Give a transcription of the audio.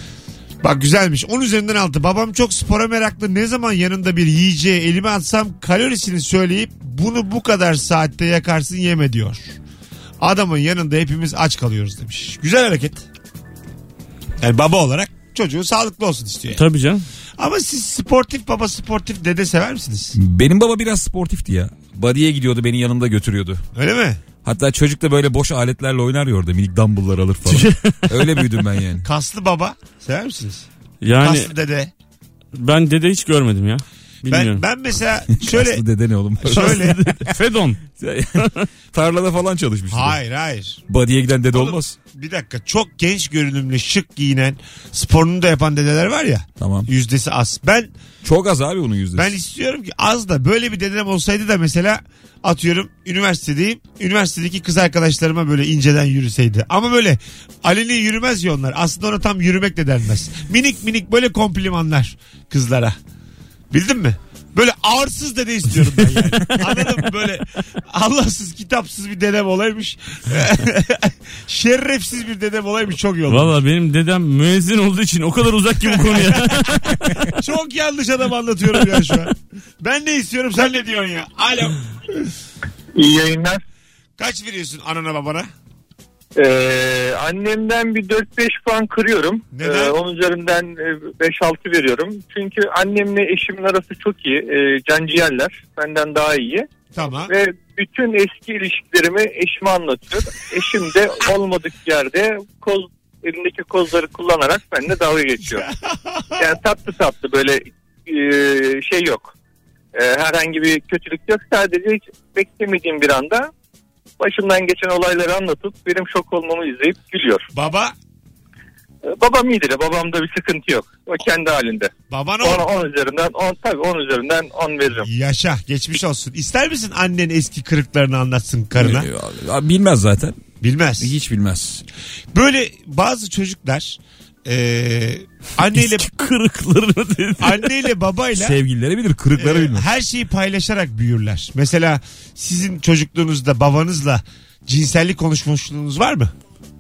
Bak güzelmiş. 10 üzerinden 6. Babam çok spora meraklı. Ne zaman yanında bir yiyeceği elime atsam kalorisini söyleyip bunu bu kadar saatte yakarsın yeme diyor. Adamın yanında hepimiz aç kalıyoruz demiş. Güzel hareket. Yani baba olarak çocuğu sağlıklı olsun istiyor. yani. Tabii canım. Ama siz sportif baba sportif dede sever misiniz? Benim baba biraz sportifti ya. Body'ye gidiyordu beni yanında götürüyordu. Öyle mi? Hatta çocuk da böyle boş aletlerle oynar ya orada minik dumbbell'lar alır falan. Öyle büyüdüm ben yani. Kaslı baba sever misiniz? Yani Kaslı dede. ben dede hiç görmedim ya. Bilmiyorum. Ben, ben mesela şöyle Kaslı dede ne oğlum? şöyle Fedon. Tarlada falan çalışmıştı. hayır hayır. Body'ye giden dede Oğlum, olmaz. Bir dakika çok genç görünümlü şık giyinen sporunu da yapan dedeler var ya. Tamam. Yüzdesi az. Ben Çok az abi onun yüzdesi. ben istiyorum ki az da böyle bir dedem olsaydı da mesela atıyorum üniversitedeyim. Üniversitedeki kız arkadaşlarıma böyle inceden yürüseydi. Ama böyle aleni yürümez ya onlar. Aslında ona tam yürümek de denmez. Minik minik böyle komplimanlar kızlara. Bildin mi? Böyle ağırsız dede istiyorum ben yani. Anladın mı? Böyle Allahsız kitapsız bir dedem olaymış. Şerefsiz bir dedem olaymış çok iyi olmuş. Valla benim dedem müezzin olduğu için o kadar uzak ki bu konuya. Çok yanlış adam anlatıyorum ya şu an. Ben ne istiyorum sen ne diyorsun ya? Alo. İyi yayınlar. Kaç veriyorsun anana babana? Ee, annemden bir 4-5 puan kırıyorum. Neden? Ee, onun üzerinden e, 5-6 veriyorum. Çünkü annemle eşimin arası çok iyi. Ee, canciğerler. Benden daha iyi. Tamam. Ve bütün eski ilişkilerimi eşime anlatıyor. Eşim de olmadık yerde koz elindeki kozları kullanarak benimle dalga geçiyor. Yani tatlı tatlı böyle e, şey yok. E, herhangi bir kötülük yok. Sadece hiç beklemediğim bir anda başımdan geçen olayları anlatıp benim şok olmamı izleyip gülüyor. Baba, E, babam iyidir. ya, Babamda bir sıkıntı yok. O kendi halinde. baban Ona o. 10 üzerinden 10 tabii 10 üzerinden 10 veririm. Yaşa, geçmiş olsun. İster misin annen eski kırıklarını anlatsın karına? Ee, Bilmez zaten. Bilmez. Hiç bilmez. Böyle bazı çocuklar e, anneyle Kırıklarını dedi. anneyle babayla Sevgilileri bilir kırıkları e, bilmez. her şeyi paylaşarak büyürler. Mesela sizin çocukluğunuzda babanızla cinsellik konuşmuşluğunuz var mı?